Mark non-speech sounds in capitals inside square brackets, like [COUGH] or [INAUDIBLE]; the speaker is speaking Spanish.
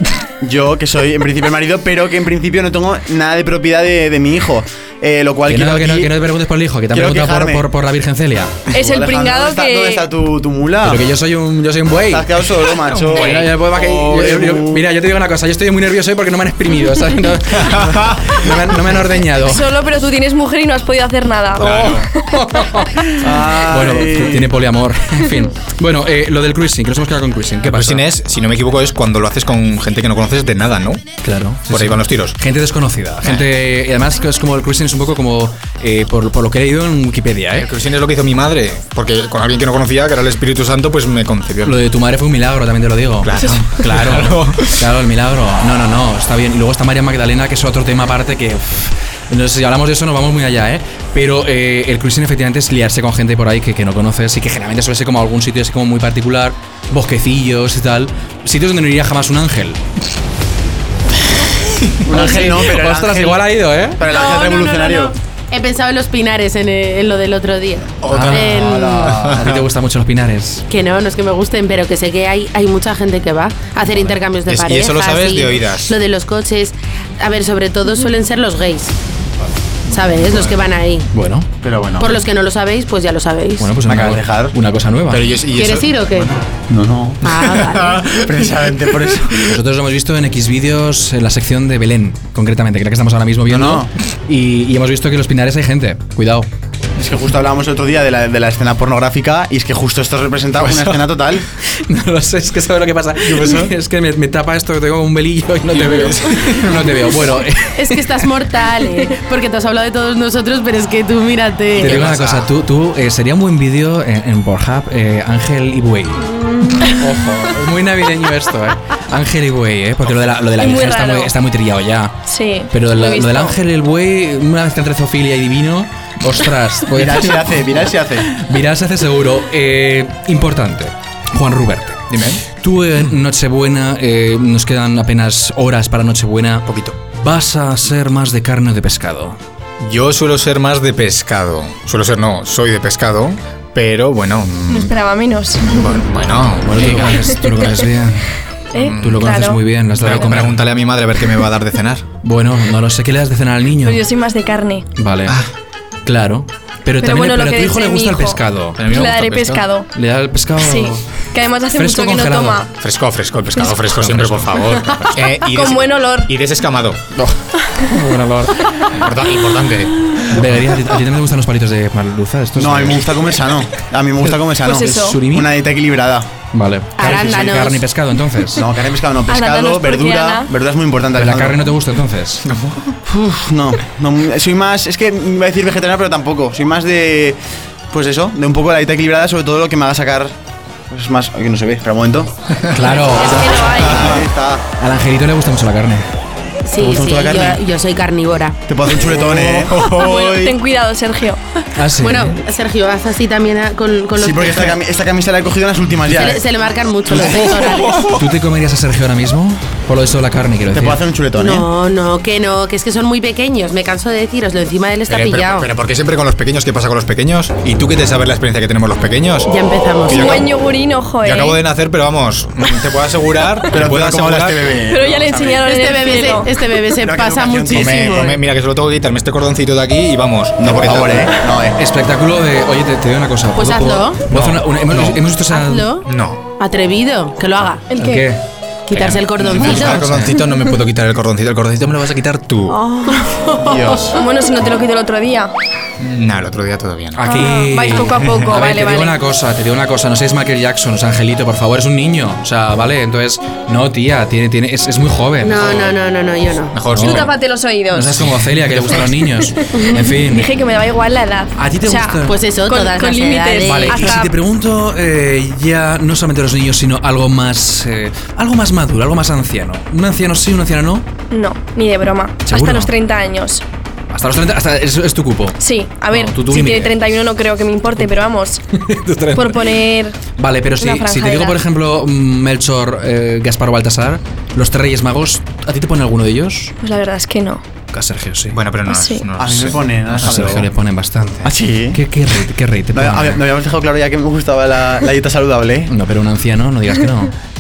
Yo, que soy en principio el marido, pero que en principio no tengo nada de propiedad de, de mi hijo. Eh, lo cual Que no, quiero que, no, aquí- que no te preguntes por el hijo, que te han quiero preguntado por, quejarme. por, por la Virgen Celia. Es el Alejandro, pringado ¿dónde está, que. ¿Dónde está tu, tu mula? Pero que yo soy un, yo soy [LAUGHS] un buey. Te has quedado solo, macho. Oh. Bueno, ya, pues, va que- yo- yo- yo- mira, yo te digo una cosa, yo estoy muy nervioso hoy porque no me han exprimido, ¿sabes? No, [LAUGHS] no me, han- no me han ordeñado. Solo, pero tú tienes mujer y no has podido hacer nada. [LAUGHS] Ah. Bueno, Ay. t- tiene poliamor, [LAUGHS] en fin. Bueno, eh, lo del cruising, que nos hemos quedado con cruising. ¿Qué pasa? Cruising es, si no me equivoco, es cuando lo haces con gente que no conoces de nada, ¿no? Claro. sí, Por ahí sí. van los tiros. Gente desconocida, gente. Y además, que es como el cruising es un poco como. eh, por, por lo que he leído en Wikipedia, El ¿eh? cruising es lo que hizo mi madre, porque con alguien que no conocía, que era el Espíritu Santo, pues me concebió. Lo de tu madre fue un milagro, también te lo digo. Claro. claro, claro, el milagro. No, no, no, está bien. Y luego está María Magdalena, que es otro tema aparte que. uff, no sé, si hablamos de eso nos vamos muy allá, ¿eh? Pero eh, el cruising efectivamente es liarse con gente por ahí que, que no conoces y que generalmente suele ser como algún sitio así como muy particular, bosquecillos y tal. Sitios donde no iría jamás un ángel. Un ángel no, pero el Ostras, ángel- igual ha ido, ¿eh? Pero el ángel revolucionario. He pensado en los pinares, en, eh, en lo del otro día. En- Hola. Ah, A ti te gustan mucho los [LAUGHS] pinares. Que no, no es que me gusten, pero que sé que hay, hay mucha gente que va a hacer intercambios de Es- parejas. y eso lo sabes y de oídas. Lo de los coches. A ver, sobre todo suelen ser los gays. ¿Sabes? Los que van ahí. Bueno, Pero bueno. Por los que no lo sabéis, pues ya lo sabéis. bueno, pues Me una, acabas de dejar. una cosa nueva. Pero yo- y ¿Quieres eso- ir o qué? No, [LAUGHS] no. Ah, [LAUGHS] Precisamente por eso. Nosotros lo hemos visto en X vídeos en la sección de Belén, concretamente, que es la que estamos ahora mismo viendo. No, no. Y, y hemos visto que en los pinares hay gente. Cuidado. Es que justo hablábamos el otro día de la, de la escena pornográfica y es que justo esto [LAUGHS] representaba una escena total. No lo sé, es que sabes lo que pasa. [LAUGHS] Es que me, me tapa esto, que tengo un velillo y no te veo. [LAUGHS] No te veo. Bueno, [LAUGHS] eh, Es que estás mortal, eh, porque te has hablado de todos nosotros, pero es que tú mírate. te digo una cosa. Tú, tú eh, sería un buen vídeo en, en Pornhub, eh, Ángel y Buey. Ojo, es muy navideño esto, ¿eh? Ángel y Buey, ¿eh? Porque lo de la, lo de la Es muy Virgen está raro. muy, está muy trillado ya. Sí. lo Pero he lo, lo del visto. ángel y el buey, una vez que entre zoofilia y divino, [LAUGHS] ostras, pues- Mirad si hace, mirad si hace. Viral se hace seguro. Eh, importante. Juan Ruberte. Dime. Tú en Nochebuena, eh, nos quedan apenas horas para Nochebuena. Poquito. ¿Vas a ser más de carne o de pescado? Yo suelo ser más de pescado. Suelo ser, no, soy de pescado, pero bueno. No mm, esperaba menos. Bueno, bueno, Bueno, tú eh, lo conoces, tú lo conoces [LAUGHS] bien. [LAUGHS] ¿eh? Tú lo conoces Claro. muy bien, las pre- dado a comer. Pregúntale a mi madre a ver qué me va a dar de cenar. Bueno, no lo sé. ¿Qué le das de cenar al niño? Pero Pues yo soy más de carne. Vale. Ah. Claro. Pero, Pero también bueno, pero lo a tu que hijo le desee mi gusta el hijo. pescado. Pero a mí me Le gusta el daré pescado. ¿Le da el pescado? Sí. Que además hace Oh. Fresco mucho que congelado. no toma. Fresco, fresco, el pescado fresco siempre, por favor. [LAUGHS] Eh, y Con des- buen olor. Y Eh, desescamado. Buen olor. Importa- importante. Debería- ¿A ti también te gustan los palitos de merluza? Estos No, a mí de- me gusta comer sano. A mí me gusta comer sano. Pues eso. Surimi. Una dieta equilibrada. Vale. Arándanos. Carne y pescado, entonces. No, carne y pescado no, pescado, Arándanos, verdura. porciana. Verdura es muy importante. ¿La Alejandro. carne no te gusta, entonces? Uf, no, no, soy más, es que iba a decir vegetariana, pero tampoco, soy más de, pues eso, de un poco la dieta equilibrada, sobre todo lo que me haga sacar, es más, ay, que no se ve, espera un momento. Claro. Que no hay. Ah, ahí está. Al angelito le gusta mucho la carne. ¿Te Sí, gusta sí, mucho la carne? yo, yo soy carnívora. Te puedo hacer un chuletón, [LAUGHS] eh. Bueno, ten cuidado, Sergio. Ah, sí. Bueno, Sergio, haz así también a- con, con los... Sí, porque esta, cami- esta camisa la he cogido en las últimas se, ya. le, eh. se le marcan mucho los pectorales. ¿Tú te comerías a Sergio ahora mismo? Por lo de eso de la carne, quiero Te decir. puedo hacer un chuletón, eh. No, no, que no, que es que son muy pequeños, me canso de deciroslo, encima de él está Eh, Pero, pero, pillado. pero ¿por qué siempre con los pequeños? ¿Qué pasa con los pequeños? ¿Y tú qué te sabes la experiencia que tenemos los pequeños? ya empezamos. Yo Buen acabo- yogurín, ojo, eh. Yo acabo de nacer, pero vamos, mm, te puedo [LAUGHS] asegurar. Pero te puedo puedo como asegurar. habla este bebé. Pero ya le enseñaron Este en el bebé, cielo. se, este bebé se Pero qué pasa educación tiene. muchísimo. eh. Come, come, mira que solo tengo que quitarme este cordoncito de aquí y vamos. No, por favor, eh. No, eh. Espectáculo de. Oye, te, te doy una cosa. Pues ¿Puedo- hazlo. puedo- puedo hacer una- una- hemos, No. hemos visto esa. Hazlo. No. Atrevido, que lo haga. ¿El ¿El qué? qué? Quitarse el Me gusta El cordoncito. cordoncito no [LAUGHS] me puedo quitar el cordoncito. El cordoncito me lo vas a quitar tú. Oh. Dios. Bueno, si no te lo quito el otro día. Nah, el otro día todavía no. Aquí. Ah, vais poco a poco, ver, vale, te digo vale. una cosa, te digo una cosa. No seas Michael Jackson, o sea, Angelito, por favor, es un niño. O sea, vale, entonces. No, tía, tiene, tiene, es, es muy joven. No, no, no, no, no, yo no. Mejor Tú sí. tápate los No oídos. seas como Celia, que le gustan [LAUGHS] los niños. En fin. Dije que me daba igual la edad. ¿A ti te O sea, gusta? Pues eso, con, todas con las límites. edades. Vale, y Hasta- si te pregunto eh, ya no solamente los niños, sino algo más eh, algo más maduro, algo más anciano. Un anciano sí, un anciano no. No, ni de broma. ¿Seguro? Hasta los 30 años. Hasta los 30, hasta es, es tu cupo. Sí, a ver, No, tú- tú si límite. tiene 31 no creo que me importe, pero [LAUGHS] vamos, Tus 30. por poner... Vale, pero si, una franja si te de digo, edad. por ejemplo, mm, Melchor, eh, Gaspar o Baltasar, los tres reyes magos, ¿a ti te pone alguno de ellos? Pues la verdad es que no. A Sergio, sí. Bueno, pero no, Ah, Sí. no A mí me sé. ponen, a Sergio le ponen bastante. ¿Ah, sí? ¿Qué, qué rey, qué rey te No, a ver, ponen? me habíamos dejado claro ya que me gustaba la, la dieta saludable. ¿eh? No, pero un anciano, no digas que no.